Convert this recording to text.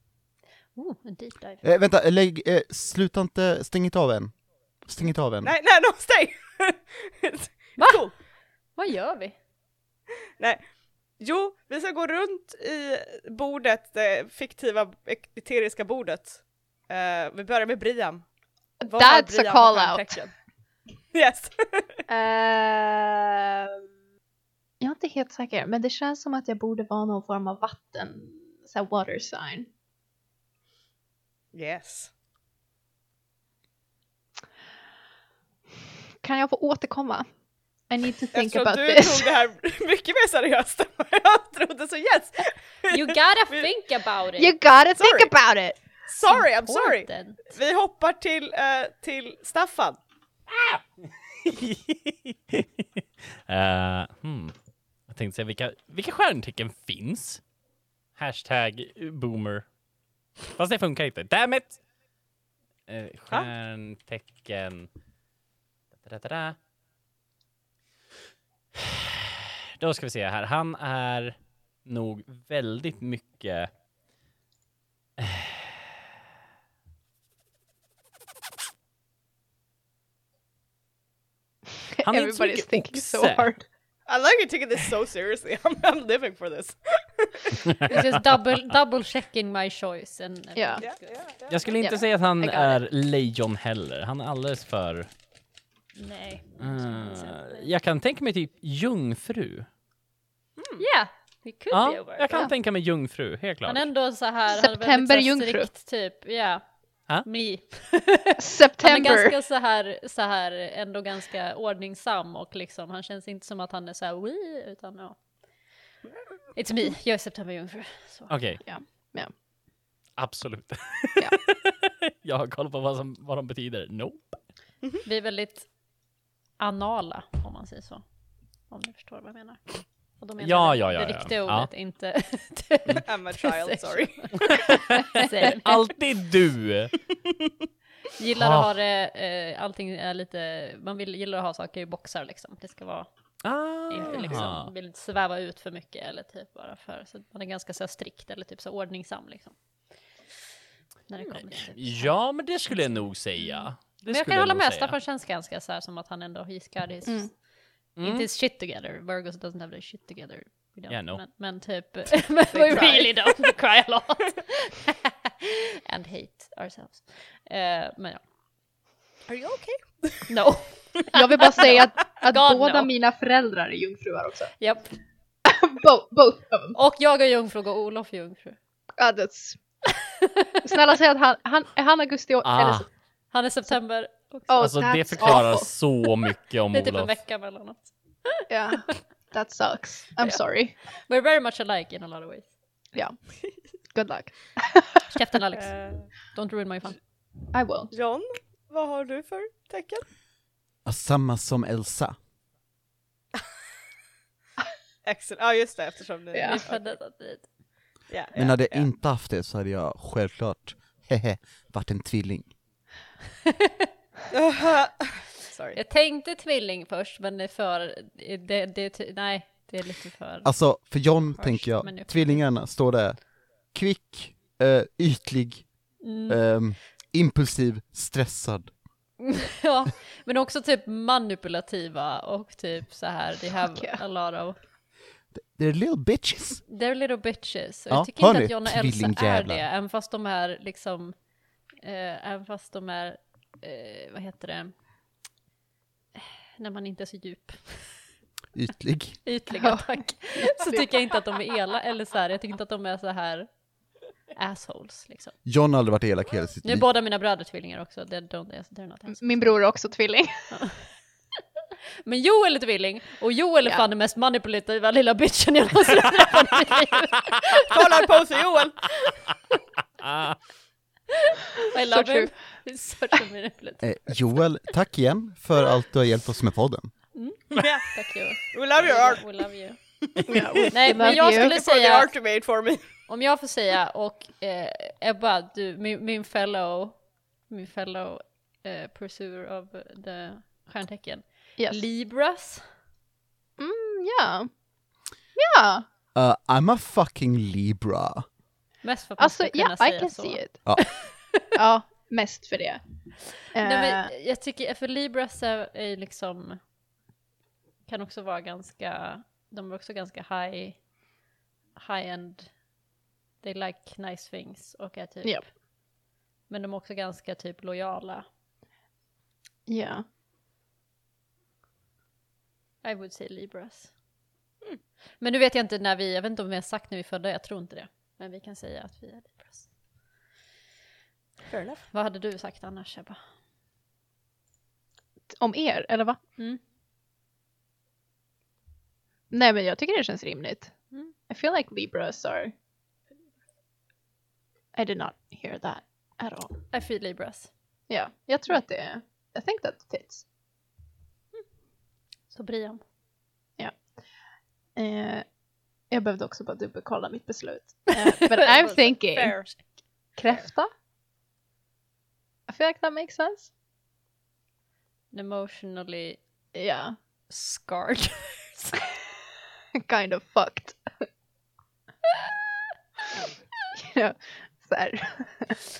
Oh, en deep dive. Eh, vänta, lägg, eh, sluta inte, stäng inte av än. Stäng inte av än. Nej, nej, no, stäng! Va? Cool. Vad gör vi? Nej. Jo, vi ska gå runt i bordet, det fiktiva eteriska bordet. Eh, vi börjar med Brian. Vad That's a Brian för call out. Yes! Ehm, jag är inte helt säker, men det känns som att jag borde vara någon form av vatten, så här water sign. yes. Kan jag få återkomma? I need to think Eftersom about du this. tog det här mycket mer seriöst än vad jag trodde, så yes! You gotta Vi- think about it! You gotta Sorry. think about it! Sorry, I'm sorry! Vi hoppar till, eh, till Staffan. Eh, hmm. Jag tänkte säga, vilka, vilka stjärntecken finns? Hashtag boomer. Fast det funkar inte. Damn it! Uh, stjärntecken... Da-da-da-da. Då ska vi se här. Han är nog väldigt mycket... Han är inte så Everybody's mycket thinking so oxe. hard. I like you taking this so seriously. I'm, I'm living for this. It's just double, double checking my choice. And, and Ja. Yeah, yeah, yeah. Jag skulle inte säga att han är lejon heller. Han är alldeles för... Nej. Uh, jag kan tänka mig typ jungfru. Yeah, he could be Ja, over. jag kan Ja. tänka mig jungfru, helt klart. Han är ändå så här, September han är väldigt så jungfru. strikt typ, ja. Ha? Me. Han är September! ganska så här, så här, ändå ganska ordningsam och liksom, han känns inte som att han är så här, Wii, utan ja. It's me, jag är September jungfru. Så. Okej. Ja, ja. Absolut. Ja. jag har koll på vad, som, vad de betyder. Nope. Vi är väldigt anala, om man säger så. Om ni förstår vad jag menar. Och då menar Ja, jag ja, ja, det ja. riktiga Ja. ordet, inte... I'm a child, sorry. Alltid du! Gillar Ah. att ha det, eh, allting är lite, man vill, gillar att ha saker i boxar liksom. Det ska vara, Ah. inte liksom, vill inte sväva ut för mycket eller typ bara för, så man är ganska så här strikt eller typ så ordningsam liksom. När det kommer till. Ja, men det skulle jag nog säga. Det Men jag kan hålla nog med. Staffan känns ganska så här som att han ändå, he's got his, Mm. Mm. inte his shit together. Virgos doesn't have their shit together. Yeah, no. men, men typ, men we cry. really don't cry a lot. And hate ourselves. Eh, men ja, Are you okay? no. Jag vill bara säga att, att God, båda no. mina föräldrar är jungfrur också. Japp. Bo- both of them. Och jag är jungfru och Olof är jungfru. Ja, that's... Snälla säg att han, han, är han augusti och... Ah. Eller, så- Han är september. också. oh, Alltså det förklarar awful. så mycket om det är typ en Olof. vecka mellan oss. Ja, that sucks. I'm Ja. sorry. We're very much alike in a lot of ways. Ja. Good luck. Käften Alex, Eh, don't ruin my fun. I will. John, vad har du för tecken? Samma som Elsa. Excellent. Ja just det, eftersom ni... Vi föddes samtidigt. Ja, Men hade jag ja. inte haft det så hade jag självklart, hehe, varit en tvilling. Sorry. Jag tänkte tvilling först, men det är för... Det, det, nej, det är lite för... Alltså, för John Harsh, tänker jag, tvillingarna står där, kvick, eh, ytlig, Mm, ehm, impulsiv, stressad. ja, men också typ manipulativa och typ så här, they have yeah. a lot of... They're little bitches. They're little bitches. Ja, jag tycker inte ni? att John och Elsa är det, även fast de är liksom... Eh, även fast de är, eh, vad heter det? När man inte är så djup. Ytlig. Ytliga, tack. Så tycker jag inte att de är ela eller så här, jag tycker inte att de är så här assholes liksom. John har aldrig varit elak hela sitt Nu är liv. båda mina bröder tvillingar också, they're, don't, they're not assholes. Min bror är också tvilling. Men Joel är tvilling, och Joel är Ja. fan den mest manipulativa lilla bitchen jag någonsin har träffat i mitt liv. Kolla på sig Joel! I So love true. him. Such a manipulative. Eh, Joel, tack igen för allt du har hjälpt oss med podden. Ja. Tack Joel. We love your art! We love you. Yeah, we Nej, men jag you. skulle For the säga, ultimate for me. om jag får säga, och eh, Ebba, du, min, min fellow, min fellow eh, pursuer of the stjärntecken, Yes. Libras. Mm, ja. Ja. Uh, I'm a fucking Libra. Mest för att man Alltså, ska kunna ja, I säga can så. see it. Ja. ja, mest för det. Nej, Eh, men jag tycker, för Libras är, är liksom, kan också vara ganska, de är också ganska high, high-end, they like nice things och är typ, Japp. men de är också ganska typ lojala. Ja. I would say Libras. Men nu vet jag inte när vi, jag vet inte om vi har sagt när vi födda, jag tror inte det. Men vi kan säga att vi är Libras. Fair enough. Vad hade du sagt annars Ebba? Om er, eller va? Mm. Nej men jag tycker det känns rimligt. Mm. I feel like Libras are... I did not hear that at all. I feel Libras. Ja, jag tror att det är... I think that fits. Så Brian. Eh, jag behövde också bara dubbelkolla mitt beslut. Eh, but I'm thinking Fair. kräfta. I feel like that makes sense. Emotionally Ja, scarred. kind of fucked. you know, så här.